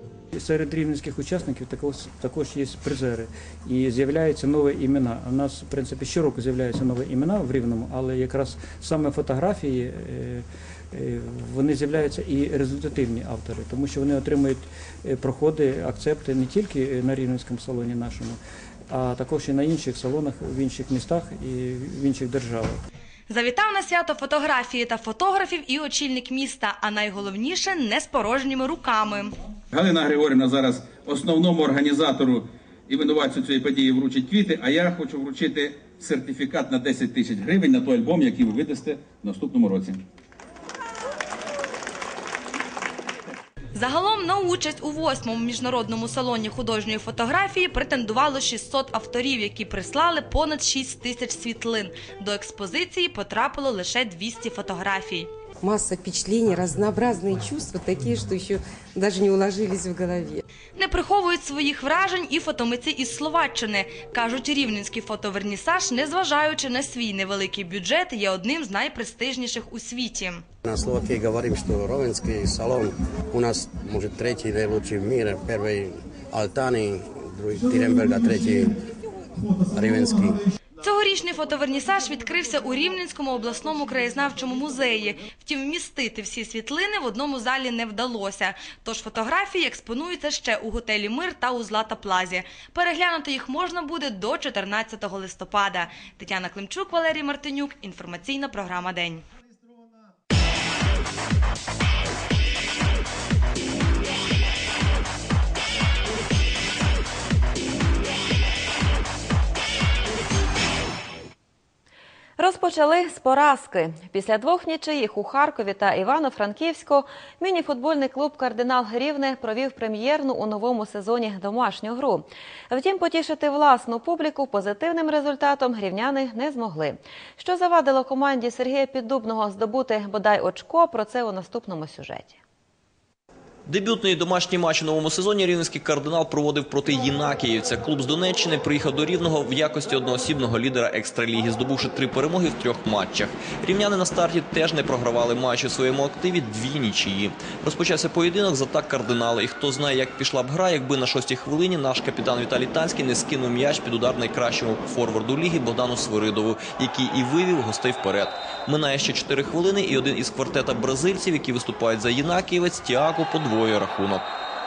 Серед рівненських учасників також, також є призери і з'являються нові імена. У нас, в принципі, щороку з'являються нові імена в Рівному, але якраз саме фотографії е, вони з'являються і результативні автори, тому що вони отримують е, проходи, акцепти не тільки на рівненському салоні нашому, а також і на інших салонах в інших містах і в інших державах. Завітав на свято фотографії та фотографів і очільник міста, а найголовніше не з порожніми руками. Галина Григорівна зараз основному організатору і винуватцю цієї події вручить квіти, а я хочу вручити сертифікат на 10 тисяч гривень на той альбом, який ви видасте в наступному році. Загалом на участь у восьмому міжнародному салоні художньої фотографії претендувало 600 авторів, які прислали понад 6 тисяч світлин. До експозиції потрапило лише 200 фотографій. Масса впечатлений, разнообразные чувства, такие, что еще даже не уложились в голове. Не приховують своїх вражень і фотомитці із Словаччини. Кажуть, рівненський фотовернісаж, незважаючи на свій невеликий бюджет, є одним з найпрестижніших у світі. На Словакии говорим, что Ровенский салон у нас, может, третий наилучший в мире. Первый Алтани, другой Тиренберг, а третий Ривенский. Цьогорічний фотовернісаж відкрився у Рівненському обласному краєзнавчому музеї. Втім, вмістити всі світлини в одному залі не вдалося. Тож фотографії експонуються ще у готелі Мир та у Злата Плазі. Переглянути їх можна буде до 14 листопада. Тетяна Климчук, Валерій Мартинюк. Інформаційна програма День. Розпочали з поразки. Після двох нічиїх у Харкові та Івано-Франківську міні-футбольний клуб Кардинал Рівне провів прем'єрну у новому сезоні домашню гру. Втім, потішити власну публіку позитивним результатом рівняни не змогли. Що завадило команді Сергія Піддубного здобути бодай очко, про це у наступному сюжеті. Дебютний домашній матч у новому сезоні рівненський кардинал проводив проти Єнакіївця. Клуб з Донеччини приїхав до Рівного в якості одноосібного лідера екстраліги, здобувши три перемоги в трьох матчах. Рівняни на старті теж не програвали матч у своєму активі дві нічиї. Розпочався поєдинок з атак кардинала. І хто знає, як пішла б гра, якби на шостій хвилині наш капітан Віталій Танський не скинув м'яч під удар найкращому форварду ліги Богдану Свиридову, який і вивів гостей вперед. Минає ще 4 хвилини, і один із квартета бразильців, які виступають за Єнакієвець, Тіаго подвоює рахунок.